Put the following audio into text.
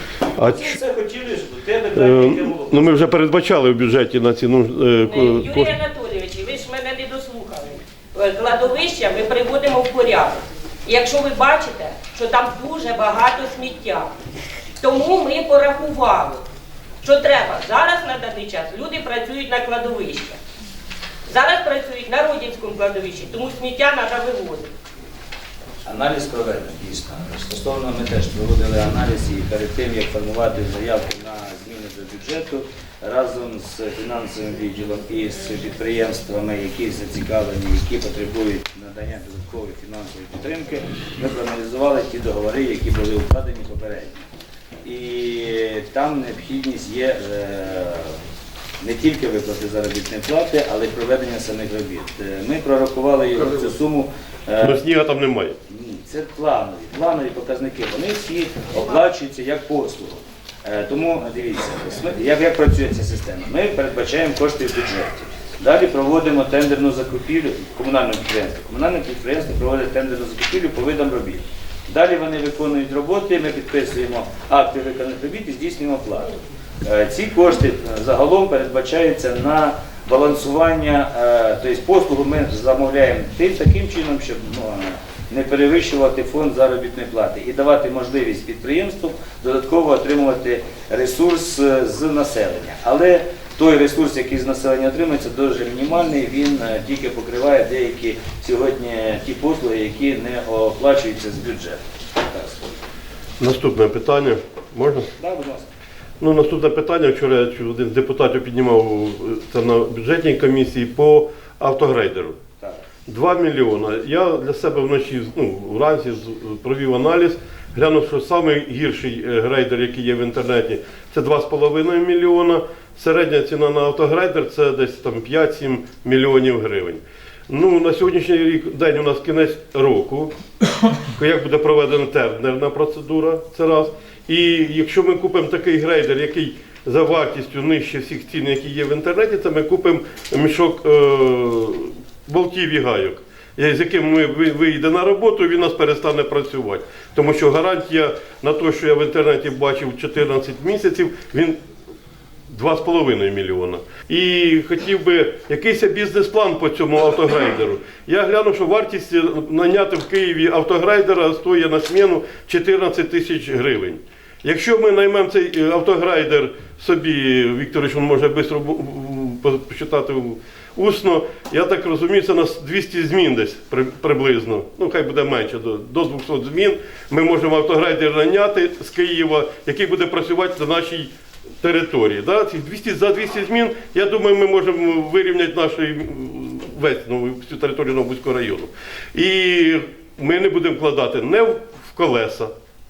А Ми ч- все хотіли ж до тебе е, яке було. ну ми вже передбачали в бюджеті на ціну е, Е, ко- Юрій кошти. Анатолійович, ви ж мене не дослухали. Е, Кладовища ми приводимо в порядок. І Якщо ви бачите, що там дуже багато сміття, тому ми порахували, що треба. Зараз на даний час люди працюють на кладовищах. Зараз працюють на Родінському кладовищі, тому сміття треба вивозити. Аналіз проведений, дійсно. Стосовно ми теж проводили аналіз і перед тим, як формувати заявку на зміни до бюджету, разом з фінансовим відділом і з підприємствами, які зацікавлені, які потребують надання додаткової фінансової підтримки, ми проаналізували ті договори, які були укладені попередньо. І там необхідність є е, не тільки виплати заробітної плати, але й проведення самих робіт. Е, Ми прорахували його цю суму. е, Ну, сніга там немає. ні, це планові. Планові показники. Вони всі оплачуються як послугу. Е, Тому дивіться, як, як працює ця система. Ми передбачаємо кошти в бюджеті. Далі проводимо тендерну закупівлю комунального підприємства. Комунальне підприємство проводить тендерну закупівлю по видам робіт. Далі вони виконують роботи, ми підписуємо акти виконаних робіт і здійснюємо оплату. Е, Ці кошти е, загалом передбачаються на балансування, е, тобто послугу ми замовляємо тим таким чином, щоб ну, не перевищувати фонд заробітної плати і давати можливість підприємству додатково отримувати ресурс з населення. Але той ресурс, який з населення отримується, дуже мінімальний. Він тільки покриває деякі сьогодні ті послуги, які не оплачуються з бюджету. Наступне питання. Можна? Да, будь ласка. Ну, наступне питання. Вчора я чув, один з депутатів піднімав е, це на бюджетній комісії по автогрейдеру. 2 мільйона. Я для себе вночі, ну, вранці провів аналіз, глянув, що найгірший грейдер, який є в інтернеті, це 2,5 мільйона. Середня ціна на автогрейдер це десь там 5-7 мільйонів гривень. Ну, на сьогоднішній рік день у нас кінець року. Як буде проведена тендерна процедура, це раз. І якщо ми купимо такий грейдер, який за вартістю нижче всіх цін, які є в інтернеті, це ми купимо мішок е, болтів і гайок, з яким ми вийде на роботу, і він нас перестане працювати. Тому що гарантія на те, що я в інтернеті бачив 14 місяців, він 2,5 мільйона. І хотів би якийсь бізнес-план по цьому автогрейдеру. Я глянув, що вартість наняти в Києві автогрейдера стоїть на зміну 14 тисяч гривень. Якщо ми наймемо цей е, автогрейдер собі, Вікторович, він може швидко почитати усно, я так розумію, це у нас 200 змін десь приблизно. Ну, хай буде менше, до, до 200 змін. Ми можемо автогрейдер наняти з Києва, який буде працювати на нашій території. Да? Ці 200, за 200 змін, я думаю, ми можемо вирівняти нашу весь ну, всю територію Новбузького району. І ми не будемо вкладати не в колеса,